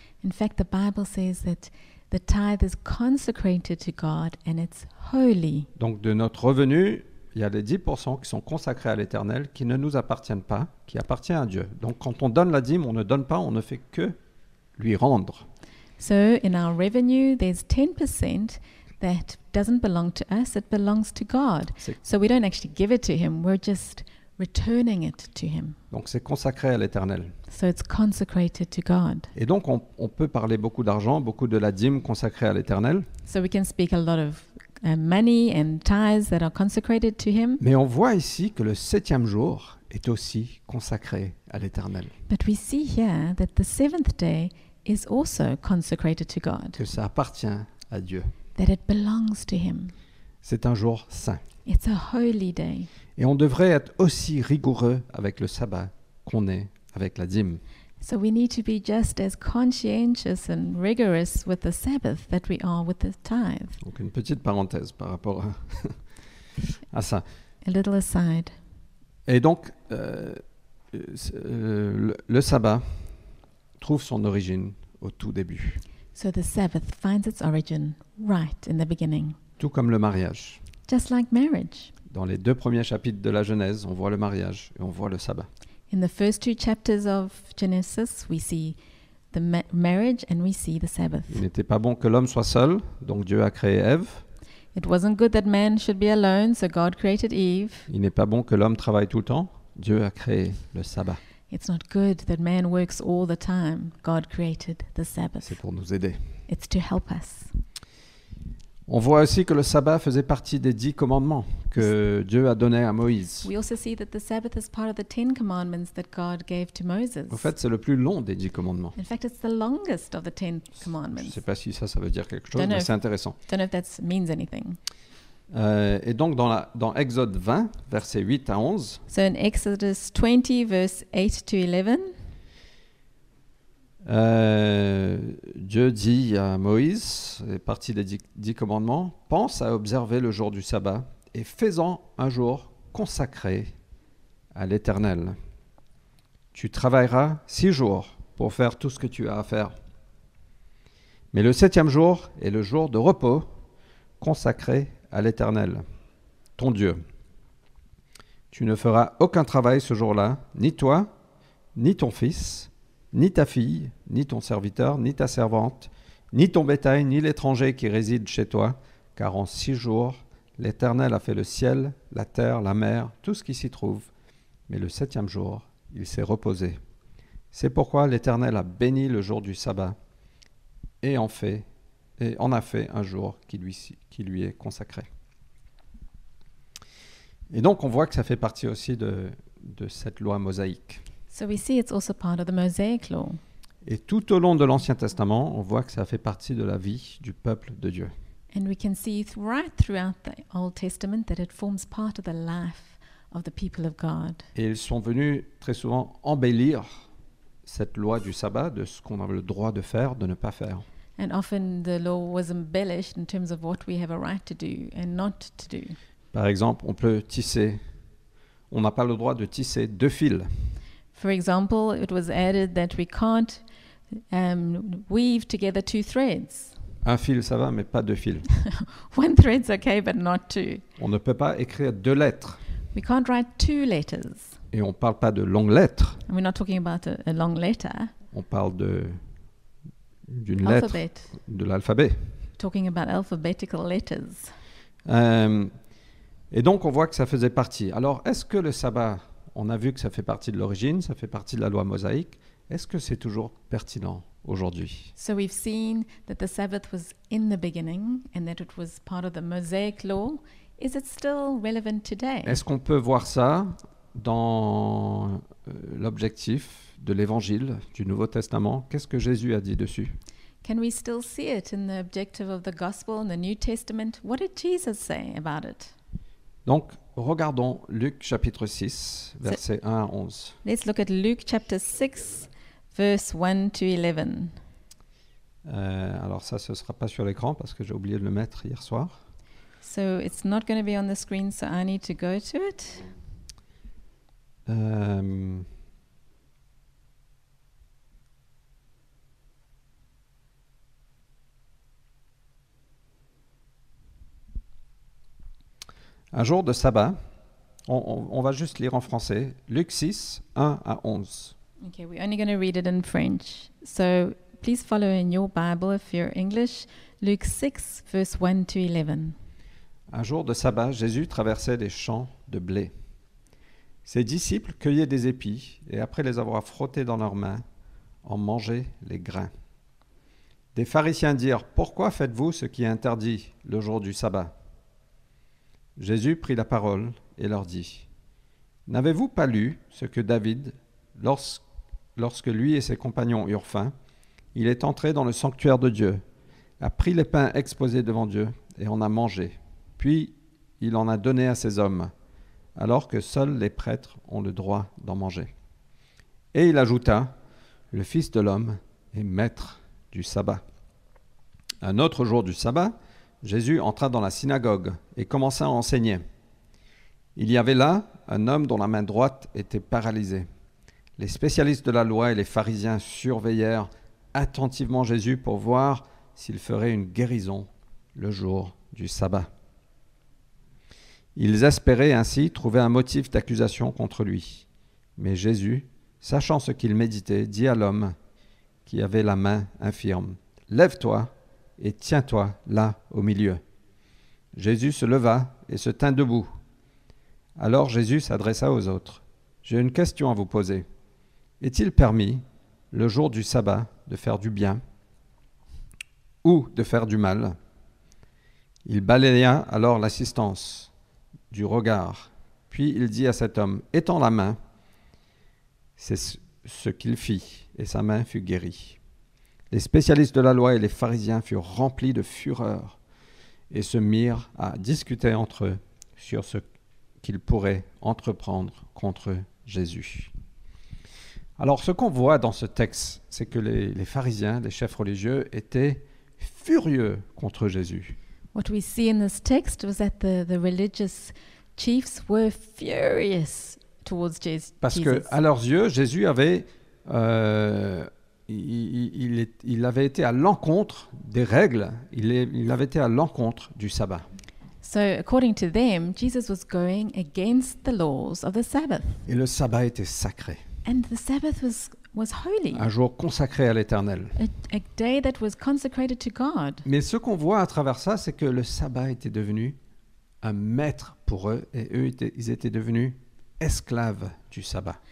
In fact, the Bible says that the tithe is consecrated to God and it's holy. Donc de notre revenu, il y a les 10% qui sont consacrés à l'Éternel, qui ne nous appartiennent pas, qui appartiennent à Dieu. Donc quand on donne la dîme, on ne donne pas, on ne fait que lui rendre. So in our revenue, there's 10% that doesn't belong to us, it belongs to God. C'est- So we don't actually give it to Him, we're just returning it to Him. Donc c'est consacré à l'Éternel. So it's consecrated to God. Et donc on, on peut parler beaucoup d'argent, beaucoup de la dîme consacrée à l'Éternel, So we can speak a lot of uh, money and tithes that are consecrated to Him, mais on voit ici que le septième jour est aussi consacré à l'Éternel. but we see here that the seventh day is also consecrated to God, que ça appartient à Dieu. that it belongs to Him. C'est un jour saint. It's a holy day. Et on devrait être aussi rigoureux avec le sabbat qu'on est avec la dîme. So we need to be just as conscientious and rigorous with the Sabbath that we are with the tithe. Donc une petite parenthèse par rapport à, à ça. A little aside. Et donc, euh, euh, c'est- euh, le, le sabbat trouve son origine au tout début, So the Sabbath finds its origin right in the beginning, tout comme le mariage. just like marriage. Dans les deux premiers chapitres de la Genèse, on voit le mariage et on voit le sabbat. In the first two chapters of Genesis, we see the ma- marriage and we see the Il Sabbath. n'était pas bon que l'homme soit seul, donc Dieu a créé Ève. It wasn't good that man should be alone, so God created Eve. Il n'est pas bon que l'homme travaille tout le temps, Dieu a créé le sabbat. It's not good that man works all the time. God created the C'est Sabbath. pour nous aider. It's to help us. On voit aussi que le sabbat faisait partie des dix commandements que Dieu a donnés à Moïse. We also see that the Sabbath is part of the Ten Commandments that God gave to Moses. En fait, c'est le plus long des dix commandements. In fact, it's the longest of the Ten Je ne Commandments. sais pas si ça, ça veut dire quelque chose, Don't mais know. c'est intéressant. Don't know if that means anything. Euh, et donc, dans, la- dans Exode 20, versets 8 à 11, So in Exodus 20, verse 8 to 11, euh, Dieu dit à Moïse, c'est partie des dix, dix commandements, pense à observer le jour du sabbat et fais-en un jour consacré à l'Éternel. Tu travailleras six jours pour faire tout ce que tu as à faire. Mais le septième jour est le jour de repos consacré à l'Éternel, ton Dieu. Tu ne feras aucun travail ce jour-là, ni toi, ni ton fils, ni ta fille, ni ton serviteur, ni ta servante, ni ton bétail, ni l'étranger qui réside chez toi, car en six jours, l'Éternel a fait le ciel, la terre, la mer, tout ce qui s'y trouve, Mais le septième jour, il s'est reposé. C'est pourquoi l'Éternel a béni le jour du sabbat et en, fait, et en a fait un jour qui lui, qui lui est consacré. Et donc on voit que ça fait partie aussi de, de cette loi mosaïque. So we see it's also part of the Mosaic law. Et tout au long de l'Ancien Testament, on voit que ça fait partie de la vie du peuple de Dieu. And we can see th- right throughout the Old Testament that it forms part of the life of the people of God. Et ils sont venus très souvent embellir cette loi du sabbat, de ce qu'on a le droit de faire, de ne pas faire. And often the law was embellished in terms of what we have a right to do and not to do. Par exemple, on peut tisser. On n'a pas le droit de tisser deux fils. For example, it was added that we can't um, weave together two threads. Un fil, ça va, mais pas deux fils. One thread's okay, but not two. On ne peut pas écrire deux lettres. We can't write two letters. Et on ne parle pas de longues lettres. And we're not talking about a, a long letter, On parle de d'une lettre, alphabet, de l'alphabet. talking about alphabetical letters. Euh, et donc, on voit que ça faisait partie. Alors, est-ce que le sabbat, on a vu que ça fait partie de l'origine, ça fait partie de la loi mosaïque, est-ce que c'est toujours pertinent aujourd'hui So we've seen that the Sabbath was in the beginning and that it was part of the Mosaic law. Is it still relevant today? Est-ce qu'on peut voir ça dans euh, l'objectif de l'évangile du Nouveau Testament Qu'est-ce que Jésus a dit dessus Can we still see it in the objective of the gospel in the New Testament? What did Jesus say about it? Donc, regardons Luc chapitre 6, versets 1 à 11. Let's look at Luke chapter 6, verse 1 to 11. Euh, alors ça, ce ne sera pas sur l'écran parce que j'ai oublié de le mettre hier soir. So it's not going to be on the screen, so I need to go to it. Euh, Un jour de sabbat, on, on- on va juste lire en français, Luc 6, 1 à 11. Okay, we're only going to read it in French. So please follow in your Bible if you're English, Luke 6, verse 1 to 11. Un jour de sabbat, Jésus traversait des champs de blé. Ses disciples cueillaient des épis et après les avoir frottés dans leurs mains, en mangeaient les grains. Des pharisiens dirent Pourquoi faites-vous ce qui est interdit le jour du sabbat Jésus prit la parole et leur dit N'avez-vous pas lu ce que David, lorsque, lorsque lui et ses compagnons eurent faim, il est entré dans le sanctuaire de Dieu, a pris les pains exposés devant Dieu et en a mangé. Puis il en a donné à ses hommes, alors que seuls les prêtres ont le droit d'en manger. Et il ajouta, le Fils de l'homme est maître du sabbat. Un autre jour du sabbat, Jésus entra dans la synagogue et commença à enseigner. Il y avait là un homme dont la main droite était paralysée. Les spécialistes de la loi et les pharisiens surveillèrent attentivement Jésus pour voir s'il ferait une guérison le jour du sabbat. Ils espéraient ainsi trouver un motif d'accusation contre lui. Mais Jésus, sachant ce qu'il méditait, dit à l'homme qui avait la main infirme, Lève-toi et tiens-toi là au milieu. Jésus se leva et se tint debout. Alors Jésus s'adressa aux autres. J'ai une question à vous poser. Est-il permis, le jour du sabbat, de faire du bien ou de faire du mal Il balaya alors l'assistance du regard. Puis il dit à cet homme, étends la main. C'est ce- ce qu'il fit, et sa main fut guérie. Les spécialistes de la loi et les pharisiens furent remplis de fureur et se mirent à discuter entre eux sur ce qu'ils pourraient entreprendre contre Jésus. Alors ce qu'on voit dans ce texte, c'est que les, les pharisiens, les chefs religieux, étaient furieux contre Jésus. What we see in this text was that the, the religious chiefs were furious towards Jes- Parce que, Jesus. à leurs yeux, Jésus avait, euh, il, il- il est- il avait été à l'encontre des règles, il, est- il avait été à l'encontre du sabbat. so according to them, Jesus was going against the laws of the Sabbath. Et le sabbat était sacré, And the Sabbath was, was holy, un jour consacré à l'éternel. a, a day that was consecrated to God. Mais ce qu'on voit à travers ça, c'est que le sabbat était devenu un maître pour eux et eux, étaient- ils étaient devenus esclave du sabbat.